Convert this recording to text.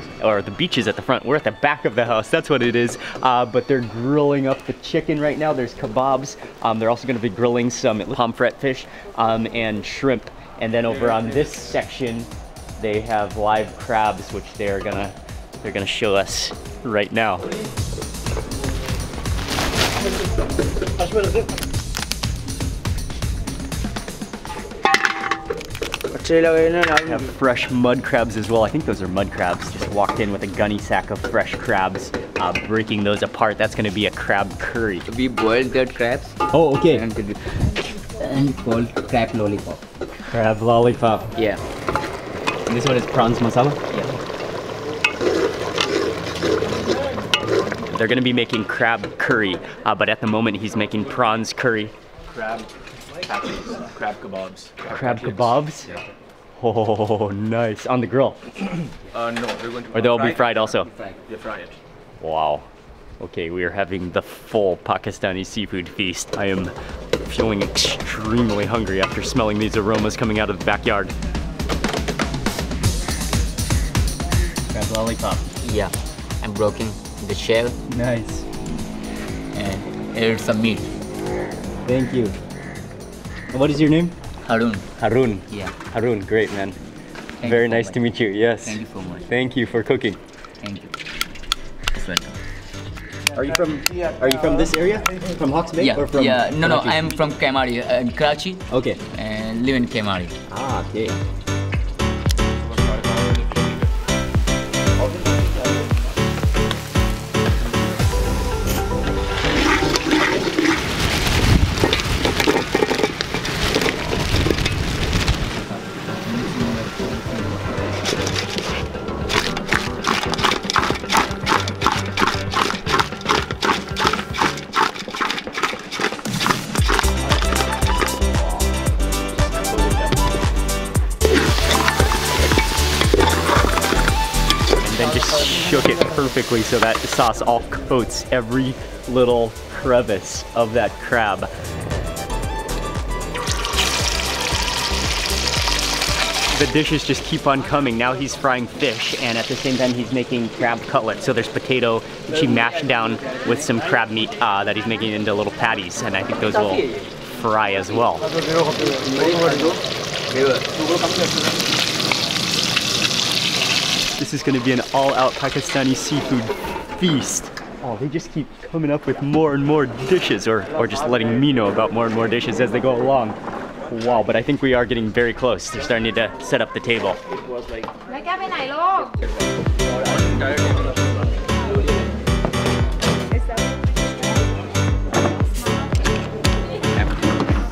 or the beaches at the front. We're at the back of the house. That's what it is. Uh, but they're grilling up the chicken right now. There's kebabs. Um, they're also going to be grilling some pomfret fish um, and shrimp. And then over on this section, they have live crabs, which they're gonna they're gonna show us right now. I have fresh mud crabs as well. I think those are mud crabs. Just walked in with a gunny sack of fresh crabs. Uh, breaking those apart, that's gonna be a crab curry. We boiled the crabs. Oh, okay. And, called crab lollipop. Crab lollipop. Yeah. And this one is prawns masala? Yeah. They're going to be making crab curry, uh, but at the moment he's making prawns curry. Crab patties, crab kebabs. Crab kebabs. Oh, nice. On the grill. Uh, no, they're going to. Or they'll be fried also. Yeah, fry it. Wow. Okay, we are having the full Pakistani seafood feast. I am feeling extremely hungry after smelling these aromas coming out of the backyard. Crab lollipop. Yeah. I'm broken the shell Nice. and add some meat. Thank you. What is your name? Harun. Harun. Yeah. Harun, great man. Thank Very nice much. to meet you. Yes. Thank you so much. Thank you for cooking. Thank you. Welcome. Are you from Are you from this area? From Hawks Bay Yeah. or from yeah. No, no. I'm from Kemari, uh, in Karachi, Okay. and live in Kemari. Ah, okay. Perfectly so that sauce all coats every little crevice of that crab. The dishes just keep on coming. Now he's frying fish, and at the same time he's making crab cutlets. So there's potato, which he mashed down with some crab meat uh, that he's making into little patties, and I think those will fry as well. This is gonna be an all-out Pakistani seafood feast. Oh, they just keep coming up with more and more dishes, or, or just letting me know about more and more dishes as they go along. Wow, but I think we are getting very close. They're starting to set up the table.